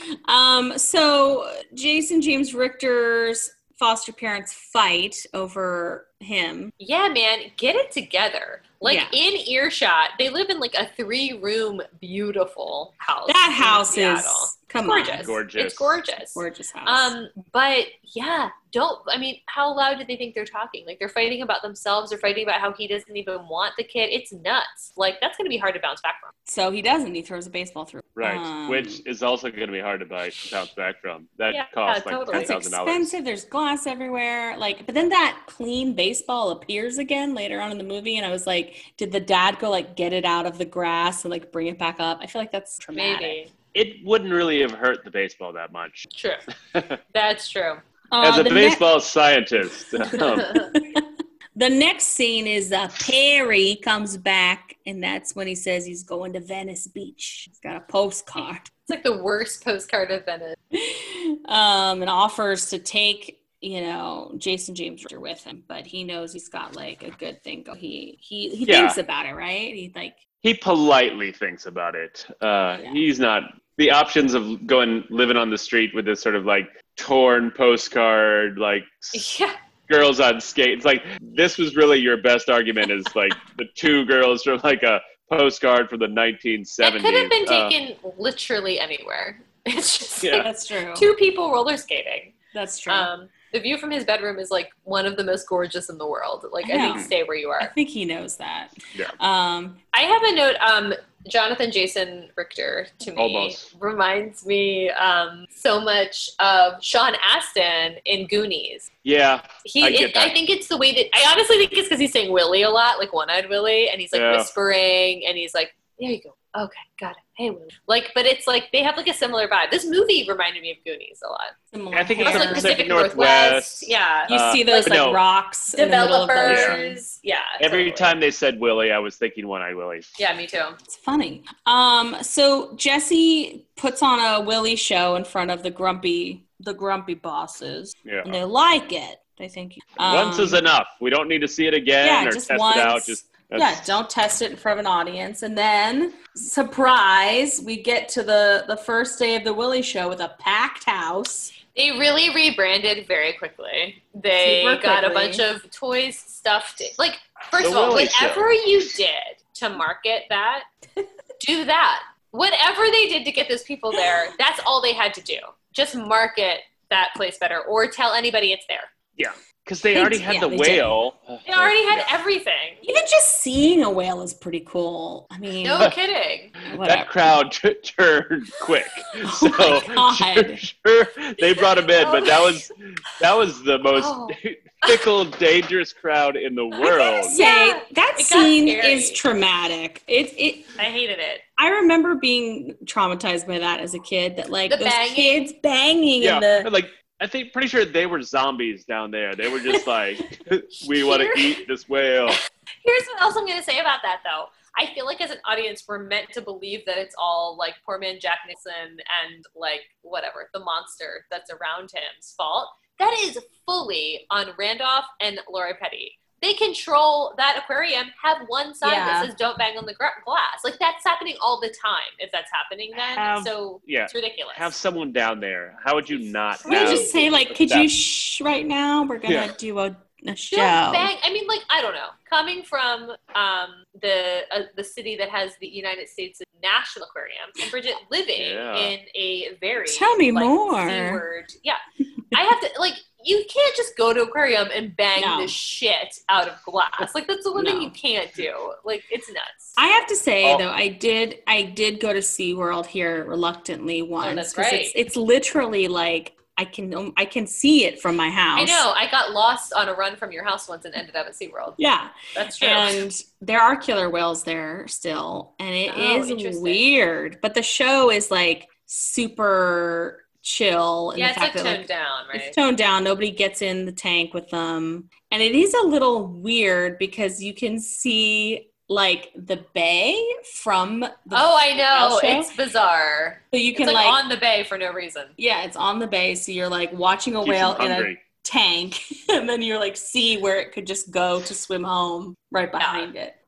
Um, so Jason James Richter's foster parents fight over him. Yeah, man, get it together. Like Yeah. in earshot, they live in like a three-room beautiful house. That Oh, in house is Seattle. come gorgeous. on, Gorgeous. It's gorgeous. gorgeous house. Um, but yeah, don't. I mean, how loud do they think they're talking? Like they're fighting about themselves. They're fighting about how he doesn't even want the kid. It's nuts. Like that's gonna be hard to bounce back from. so he doesn't. He throws a baseball through. Right, Um, which is also going to be hard to buy bounce back from. That Yeah, costs like totally. ten That's thousand dollars. expensive. There's glass everywhere. Like, but then that clean baseball appears again later on in the movie, and I was like, did the dad go like get it out of the grass and like bring it back up? I feel like that's traumatic. Maybe. It wouldn't really have hurt the baseball that much. True. that's true. Uh, As a the ne- baseball scientist, um, the next scene is uh, Perry comes back, and that's when he says he's going to Venice Beach. He's got a postcard. It's like the worst postcard of Venice. um, and offers to take you know Jason James Richter with him, but he knows he's got like a good thing. Go- he he he Yeah. thinks about it, right? He like he politely thinks about it. Uh, Yeah. He's not the options of going living on the street with this sort of like torn postcard, like s- Yeah. girls on skates. Like this was really your best argument is like the two girls from like a postcard from the 1970s. That could have been Uh, taken literally anywhere. It's just Yeah. like that's true. two people roller skating. That's true. Um, the view from his bedroom is like one of the most gorgeous in the world. Like I, I know. think stay where you I are. think he knows that. Yeah. Um, I have a note. Um, Jonathan Jason Richter to me Almost. reminds me um, so much of Sean Astin in Goonies. yeah, He, I I, get it, that. I think it's the way that I honestly think it's because he's saying Willie a lot, like One Eyed Willie, and he's like Yeah. whispering, and he's like, "There you go, okay, got it, hey Willie." Like, but it's like they have like a similar vibe. This movie reminded me of Goonies a lot. similar I think it's Also, the hair. like Pacific Pacific Northwest. Northwest. Yeah. you uh, see those but like no. rocks in the middle of the ocean. Developers. Yeah. every totally. time they said Willie, I was thinking One Eye Willie. Yeah, me too. It's funny. Um, so Jesse puts on a Willy show in front of the grumpy the grumpy bosses, Yeah. and they like it. They think once is Mm, um, enough. We don't need to see it again yeah, or just test once. it out. Just yeah, don't test it in front of an audience. And then, surprise, we get to the the first day of the Willy show with a packed house. They really rebranded very quickly. They Super got a bunch quickly. of toys stuffed. in- Like, first The of all, Willy whatever you did to market that, do that. Whatever they did to get those people there, that's all they had to do. Just market that place better or tell anybody it's there. because they They already did- had yeah, the they did. whale. They already had Yeah. everything. Even just seeing a whale is pretty cool. I mean, No kidding. whatever. That crowd t- turned quick. so Oh my Sure, God. Oh. sure, they brought him in, but that was that was the most Oh. fickle, dangerous crowd in the world. say Yeah, that it got scene scary. is traumatic. It it I hated it. I remember being traumatized by that as a kid. That like The those banging. kids banging Yeah, in the and, like I think pretty sure they were zombies down there. They were just like, we want to Here- eat this whale. Here's what else I'm going to say about that, though. I feel like as an audience, we're meant to believe that it's all like poor man Jack Nicholson and like whatever the monster that's around him's fault. That is fully on Randolph and Laura Petty. They control that aquarium. Have one sign Yeah. that says "Don't bang on the gra- glass." Like that's happening all the time. If that's happening, then Have- so Yeah, it's ridiculous. have someone down there. How would you not? Let me have just say, like, could that you shh right now? We're gonna Yeah. do a, a Don't show. bang. I mean, like I don't know. Coming from um, the uh, the city that has the United States National Aquarium, and Bridget living Yeah. in a very Tell me like, more. C-word. Yeah, I have to like you can't just go to aquarium and bang No. the shit out of glass. Like that's the one No. thing you can't do. Like it's nuts. I have to say Oh. though, I did I did go to SeaWorld here reluctantly once. Oh, that's 'cause It's, right. it's literally like I can I can see it from my house. I know. I got lost on a run from your house once and ended up at SeaWorld. Yeah. That's true. And there are killer whales there still. And it Oh, is interesting. weird. But the show is like super chill. in yeah, the it's like fact toned that, like, down, right? It's toned down. Nobody gets in the tank with them. And it is a little weird because you can see like the bay from the oh, I know. House show? It's bizarre. so you can it's like, like, on the bay for no reason. yeah, it's on the bay, so you're like watching a Keeps whale them in a hungry. tank, and then you're like see where it could just go to swim home right behind it.